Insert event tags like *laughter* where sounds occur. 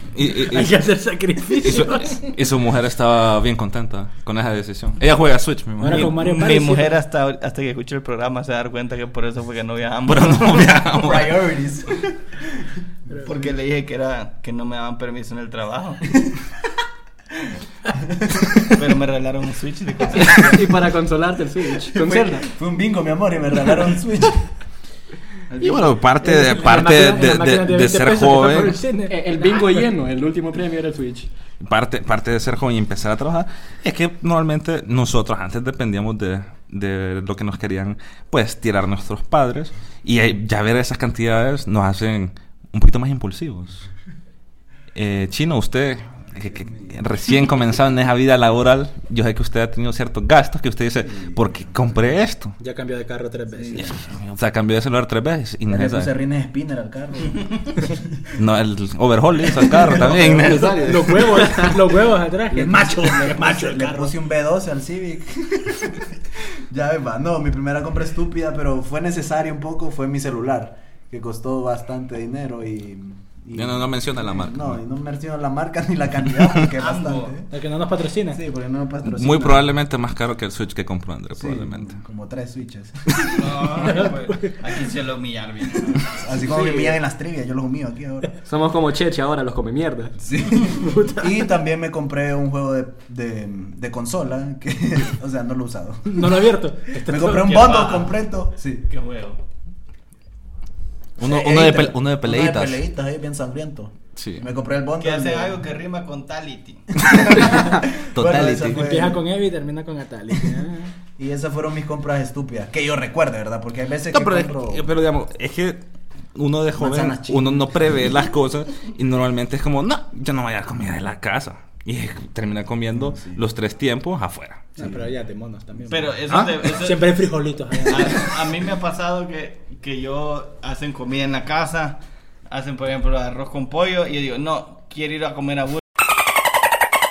Y, y- Hay y- que hacer y su, sacrificios. *laughs* y su mujer estaba bien contenta con esa decisión. Ella juega Switch, me Ahora Mi, imagino. con Mario mi Party, sí. mujer hasta, hasta que escuchó el programa se va a dar cuenta que por eso fue que no viajamos. Pero no viajamos. Priorities. Porque le dije que era que no me daban permiso en el *laughs* trabajo. Pero me regalaron un Switch *laughs* de cosas. y para consolarte el Switch. Con Fue, Zelda. fue un bingo, mi amor, y me regalaron un Switch. Y bueno, parte de, La parte máquina- de, la de- máquina de 20 ser pesos que está por joven, el cine. Eh, El bingo lleno, el último premio era el Switch. parte, parte de ser joven y empezar a trabajar, es que normalmente nosotros antes dependíamos de, de lo que nos querían, pues, tirar nuestros padres. Y ahí ya ver esas cantidades nos hacen un poquito más impulsivos. Eh, Chino, usted que- que recién comenzado en esa vida laboral, yo sé que usted ha tenido ciertos gastos que usted dice, ¿por qué compré esto? Ya cambió de carro tres veces. O sea, cambió de celular tres veces. Y Ya le neta, puse rines spinner al *laughs* carro. no, el overhaul hizo al carro *laughs* también. neta. Los huevos, *laughs* los huevos atrás. Le- El macho, le el macho puse- el le carro. puse un B12 al Civic. *laughs* ya ves, va. No, mi primera compra estúpida, pero fue necesaria un poco, fue mi celular, que costó bastante dinero y... y- No, no, no menciona la marca. No, y no menciono la marca ni la cantidad, *laughs* porque es bastante. El que no nos patrocina. Sí, porque no patrocina. Muy probablemente más caro que el Switch que compró André, Sí, probablemente. Como tres switches. pues, aquí se lo humillar bien. Así como me pillan en las trivias, yo los humillo aquí ahora. Somos como Cheche ahora, los come mierda. *laughs* Sí. y también me compré un juego de, de, de consola, que, *laughs* o sea, no lo he usado. No lo he abierto. Este Me compré un Qué bundle paja. completo. Sí. Qué huevo. Uno, Sí, uno de editas. pel- uno de peleitas. Uno de peleitas, ahí, bien sangriento. Sí. Me compré el bundle. Que hacen de- algo que rima con Tality. Totality. Bueno, esa fue- Empieza con Evi y termina *laughs* con Natalia. Ah. Y esas fueron mis compras estúpidas. Que yo recuerde, ¿verdad? Porque hay veces No, que pero, compro... eh, pero digamos, es que uno de joven, Manzanas chinas. uno no *laughs* prevé las cosas y normalmente es como, no, yo no voy a dar comida de la casa. Y es- termina comiendo los tres tiempos afuera. No, pero ya de monos también. Pero eso, Ah. te- eso- Ah. Siempre hay frijolitos. ahí. A, a mí me ha pasado que, que yo hacen comida en la casa, hacen por ejemplo arroz con pollo y yo digo, no, quiero ir a comer a Burger.